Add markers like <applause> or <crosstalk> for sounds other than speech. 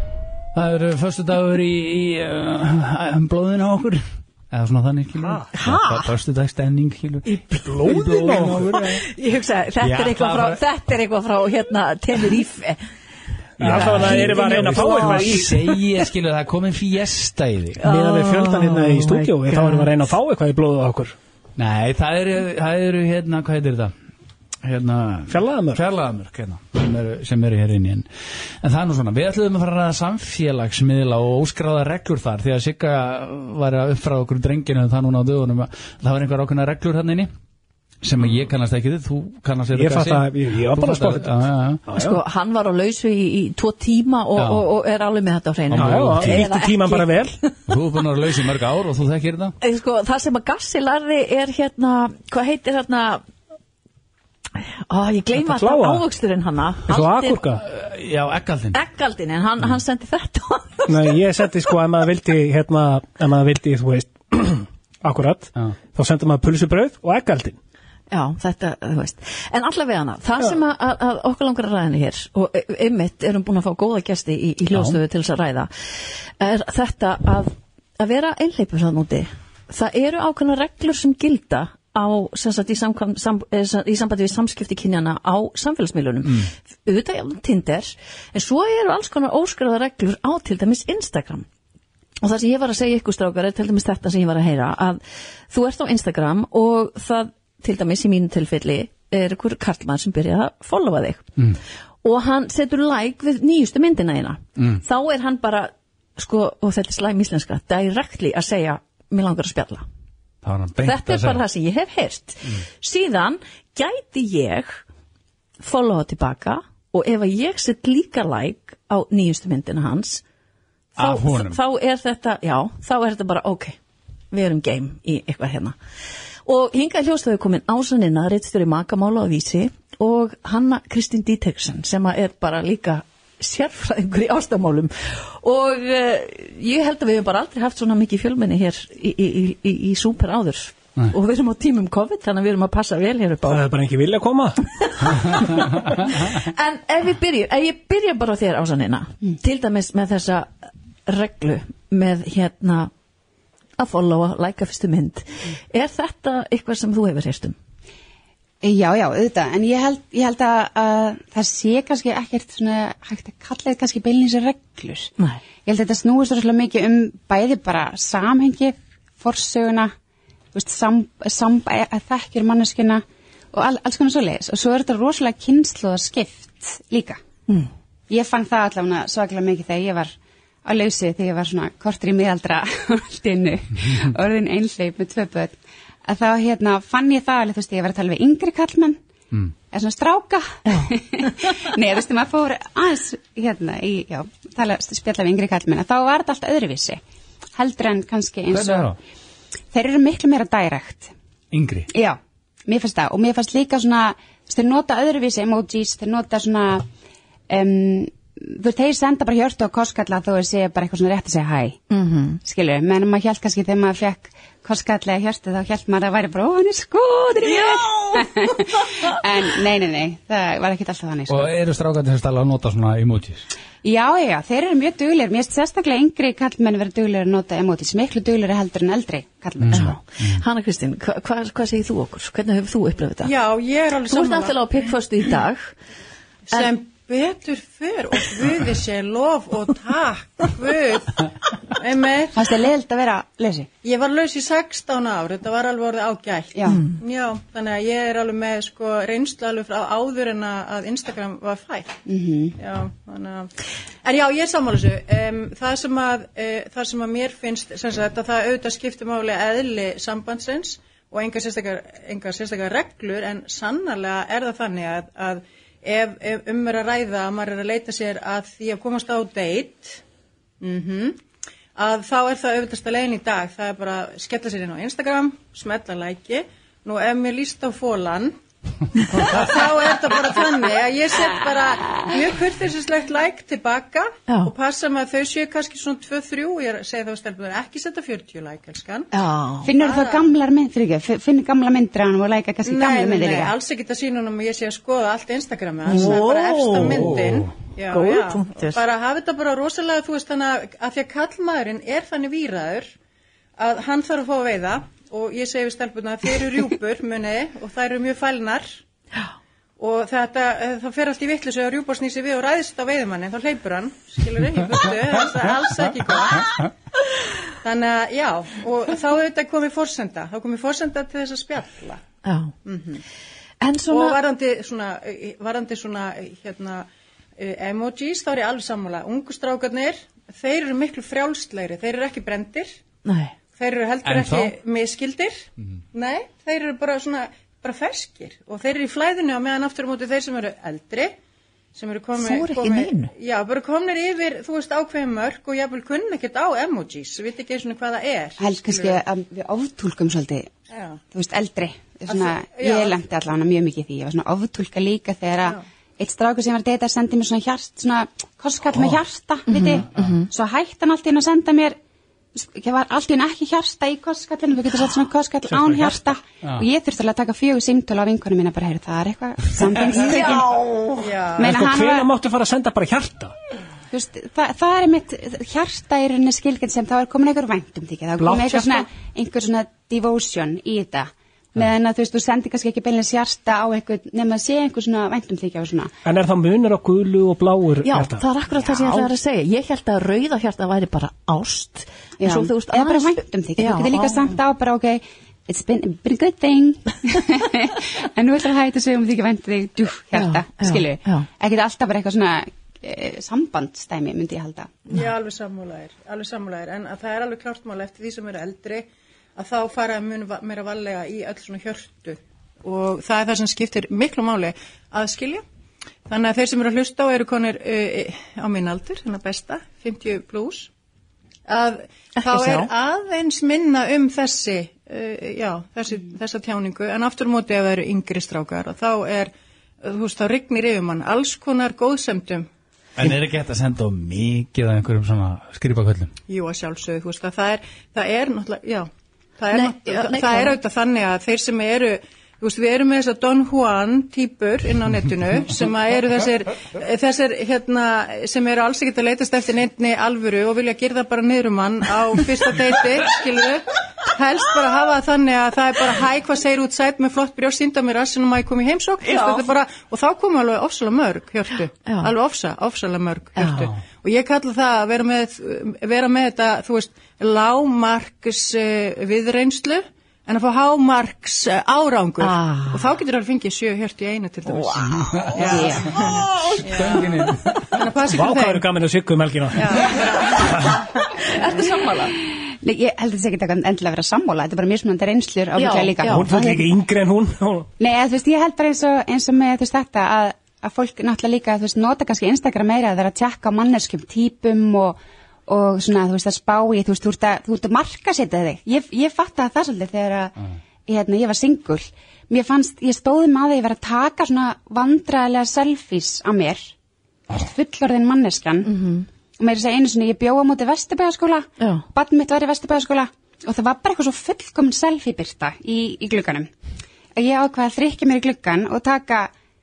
Það eru förstu dagur í, í uh, blóðinu á okkur eða svona þannig kilur Förstu dag stemning kilur Í blóðinu á okkur eða- Ég hugsa, þetta, Já, er eitthvað það frá, var- þetta er eitthvað frá hérna Tenerife Alltaf það erum við að reyna að fá Hvað eitthvað í. ég segi ég skilur það er komin fjesta í þig Oh Meðan við fjöldan hérna í my stúdíói, þá erum við að reyna að fá eitthvað í blóðu á okkur. Nei, það eru, það eru hérna, hvað heitir þetta? Hérna, Fjallaðamörk. fjarlæðamörk hérna, sem eru, sem eru hér inni en, en það er nú svona, við ætluðum að fara að ræða samfélagsmiðla og óskráða reglur þar því að Sigga var að uppfra okkur drenginu það núna á dögunum að það var einhver ákveðna reglur hann inni sem að ég kannast ekki þið, þú kannast Ég fatt að, ég ég var bara að spá þetta. þetta Sko, hann var á lausu í, í tvo tíma og, Já. og, og er alveg með þetta á hreinu Já, já, Eða nýttu tíman ekki. bara vel. Þú er búin að vera laus í mörg ár og þú þekkir þetta Eh, sko, það sem að Gassi Larri er hérna, hvað heitir hérna Ó, ég gleyma Þetta alltaf fláa. ávöxturinn hana Svo akurka. Já, ekkaldin Eggaldin, en hann, hann sendi þetta Nei, ég setti sko, ef maður vildi, hérna, ef maður vildi, þú veist, <clears throat> akkurat, Já. þá sendur maður pulsubröð og ekkaldin. Já, þetta, þú veist En allavega hana, það sem að, að, að okkur langar að ræðinu hér og e- einmitt erum búin að fá góða gesti í, í hljóðstöfu til þess að ræða er þetta að, að vera einhleipur þann úti það eru ákveðna reglur sem gilda á, sem sagt, í, samkvæm, sam, eh, sam- í sambandi við samskipti kynjana á samfélagsmiðlunum auðvitað mm. Tinder en svo eru alls konar óskraða reglur á til dæmis Instagram Og það sem ég var að segja ykkur strákar er til dæmis þetta sem ég var að heyra að þú ert á Instagram og það til dæmis í mínu tilfelli er ykkur karlmann sem byrjaði að followa þig mm. og hann setur like við nýjustu myndina eina mm. þá er hann bara, sko, og þetta er slæm íslenska directly að segja, mér langar að spjalla þetta er bara það sem ég hef heyrt síðan gæti ég followa tilbaka og ef að ég set líka like á nýjustu myndina hans þá, Af honum. þá er þetta, já, þá er þetta bara ok, við erum game í eitthvað hérna og hingað hljóstaðu komin Ásanina, reittstjóri makamála á vísi og Hanna Kristín Díteksen sem að er bara líka sérfræðingur í ástamálum og uh, ég held að við hefum bara aldrei haft svona mikið fjölmenni hér í, í, í, í, í súper áður Nei. og við erum á tímum COVID þannig að við erum að passa vel hér upp á Það er bara ekki vilja að koma. En ef við byrjum, ef ég byrja bara á þér ásanina, Mm. til dæmis með þessa reglu með hérna að followa, læka fyrstu mynd, er þetta eitthvað sem þú hefur um? hérstum? Já, já, auðvitað, en ég held, ég held að, að það sé kannski ekkert svona hægt að kalla þetta kannski beinlýns reglur. Mm. Nei. Ég held að þetta snúist rosalega mikið um bæði bara samhengi, forsöguna, þú veist, sam, sam, að þekkjur manneskuna og all, alls konar svoleiðis. Og svo er þetta rosalega kynnslóðarskipt líka. Mm. Ég fann það allavega svaklega mikið þegar ég var á lausi þegar ég var svona kortur í miðaldra <laughs> allt innu og orðin einhleip með tvö börn að þá hérna fann ég það alveg þú veist ég var að tala við yngri kallmenn mm. eða svona stráka <laughs> nei þú veist maður fór aðeins hérna í, já, tala, spjalla við yngri kallmenn að þá var þetta allt öðruvísi heldur en kannski eins Hvernig er og þeir eru miklu meira dærekt Yngri Já, mér fannst það og mér fannst líka svona, þú veist, þeir nota öðruvísi emojis, þeir nota svona um, þú veist, þeir senda bara hjörtu og koskalla þó að sé bara eitthvað svona rétt að segja hæ, mm -hmm. skilur, menn maður hjælt kannski þegar maður fekk koskalla eða hjörtu þá hjælt maður að væri bara, ó, hann er skoður <laughs> en nei, nei, nei, það var ekkit alltaf þannig sko. Og eru strákandi sem stala að nota svona emojis Já, já, já, þeir eru mjög duglir. Mér finnst sérstaklega yngri kallmenn vera duglir að nota emojis, miklu duglir heldur en eldri kallmenn. Mm. Hanna Kristín, hva, hva, hvað segir þú okkur? Hvernig hefur þú upplöfð þetta? Já, ég er alveg Þú ert sammála. náttúrulega á pikkföstu í dag sem betur fyrr og Guði sé lof og takk Guð Einmitt. Fannst þið leiðilt að vera lesi? ég var laus í 16 ár þetta var alveg orðið ágætt Já. Mm. Já, þannig að ég er alveg með sko, reynslu alveg frá áður en að að Instagram var fætt -hmm. já, þannig að en já, ég er sammála þessu um, það, sem að, uh, það sem að mér finnst sem sagt, að það auðvitað skiptir máli eðli sambandsins og engar sérstakar, engar sérstakar reglur en sannarlega er það þannig að, að ef, ef um er að ræða að maður er að leita sér að því að komast á date mhm að þá er það auðvitaðsta leiðin í dag það er bara að skella sér inn á Instagram smetla læki, nú ef mér líst á <laughs> fólan þá er það bara þannig að ég set bara mjög kurteisislegt læk tilbaka Já. og passa með að þau séu kannski svona 2-3, ég segi þá stelpur ekki setja 40 læk, elskan Já, Finnur það gamlar mynd, fyrir ekki? Finnur gamla myndir að hann og læka kannski Nei, gamla nei, myndir nei, líka? alls ekki að sína honum að ég sé að skoða allt Instagrami hans, það er Ó. bara efsta myndin Já, Góður já, punktur. bara hafa þetta bara rosalega, þú veist þannig að, að því að kallmaðurinn er þannig výraður að hann þarf að fá að veiða og ég segi við stelpuna að þeir eru rjúpur muniði og þær eru mjög fælnar og þetta, eh, það fer allt í vittlis og rjúpa snýsi við og ræðist á veiðmanni þá hleypur hann, skilur þið, <laughs> í burtu það er alls ekki gott þannig að já, og þá er þetta komið forsenda, þá komið forsenda til þess að spjalla já. Mhm. En og svona, varandi svona, varandi svona hérna, eh, emojis, þá er ég alveg sammála. Ungu strákarnir, þeir eru miklu frjálslegri, þeir eru ekki brendir, nei þeir eru heldur En ekki miskildir, nei, þeir eru bara svona, bara ferskir og þeir eru í flæðinu á meðan aftur á móti þeir sem eru eldri, sem eru komi, Þora ekki neinu. já, bara komnir yfir, þú veist, ákveðin mörg og jafnvel kunn ekkert á emojis, við veit ekki einu svona hvað það er. Held kannski að við oftúlkum svolítið, Já. þú veist, eldri. Svona, Að þið- já. ég lendi allan mjög mikið í því. Ég var svona oftúlka líka þegar að eitt stráku sem var að deyta sendi mér svona hjart, svona kostkall með hjarta, mm Mhm. Svo hætti hann allt í einu að senda mér, ég var allt í einu ekki hjarta í kostkallinu, við getum sett svona kostkall án hjarta. Og ég þurfti alveg að taka fjögur símtölu á vinkunum mína bara, heyrðu, það er <laughs> eitthvað, samfengstekin. Já. En sko, hvena máttu fara að senda bara hjarta? Þú veist, það, það er mitt hjarta í rauninni skilgjand sem þá er komin einhver væntum þykja, þá er komin einhver svona, Blátt einhver svona devotion í þetta meðan að þú veist, þú sendir kannski ekki beinlega hjarta á einhver, nema að sé einhver svona væntum þykja og svona, En er það munur á gulu og bláur Já, hjarta? það er akkurat það sem ég ætlaði að segja Ég held að rauða hjarta væri bara ást en já, svo þú veist eða bara aðeins- væntum þykja, Já, þú getur líka á- samt á bara, ok, it's been, been a good thing <laughs> en nú ætlar að hægt að segja um þykja væntum þig, djú, hjarta Já, já, skilju, já. ekki alltaf bara eitthvað svona eh, sambandstæmi, myndi ég halda Já, alveg sammálaðir, alveg sammálaðir, en að það er alveg klart mál eftir því sem eru eldri að þá fara mun va- meira vallega í öll svona hjörtu og það er það sem skiptir miklu máli að skilja. Þannig að þeir sem eru að hlusta og eru konir uh, á minn aldur, þannig að besta, 50 pluss, að þá er sjá. aðeins minna um þessi, uh, já, þessi, þessa tjáningu, en aftur á móti ef það eru yngri strákar og þá er, uh, þú veist, þá rignir yfir mann alls konar góðsemdum En er ekki hægt að senda á mikið af einhverjum svona skrýpaköllum? Jú, að sjálfsögðu, þú veist að það er, það er náttúrulega, já, það er, Nei, náttúrulega- já, nei, það er klára. auðvitað þannig að þeir sem eru, þú veist, við erum með þess að Don Juan týpur inn á netinu <laughs> sem að eru þessir, þessir hérna, sem eru alls ekkert að leitast eftir neittni alvöru og vilja gerða bara niðrumann á fyrsta deiti, skilur helst bara hafa það þannig að það er bara hæ, hvað segir út sætt með flott brjóð, sínda mér rassinum að ég kom í heimsók, þú veist, þetta er bara, og þá komu alveg ofsalega mörg, hjörtu, Já. alveg ofsa, ofsalega mörg, hjörtu Já. og ég kalla það að vera með, vera með þetta, þú veist, lámarks uh, viðreynslu en að fá hámarks eh, árangur Ah. og þá getur það fengið sjö hjört í einu til dæmis wow. Stönginni. þannig að passi Vá, ekki hvað eru þeim gaman að sykku um helgina? Ertu sammála? Nei, ég held þess ekki að þetta endilega að vera sammála, þetta er bara mjög svona reynslur ábygglega líka. já. Hún fann líka yngri en hún. Hún- Nei, eða, þú veist, ég held bara eins og, eins og með þú veist, þetta að, að fólk náttúrulega líka þú veist, nota kannski Instagram meira að vera að tjekka á manneskum típum og, og svona, þú veist, að spá í, þú veist, þú ert að, þú ert að marka setja þig. Ég, ég fatt að það svolítið þegar að, hérna, ég var singul. Mér fannst, ég stóði maður að ég var að taka svona vandræðilega selfies á mér, fullorðin manneskan, Mhm. og mér er að segja einu svona, ég bjóða á móti vesturbæðaskóla, Já. badn mitt var í Vesturbæðaskóla og það var bara eitthvað svo fullkomin selfie byrta í, í glugganum. Ég ákvað að þrykja mér í gluggan og taka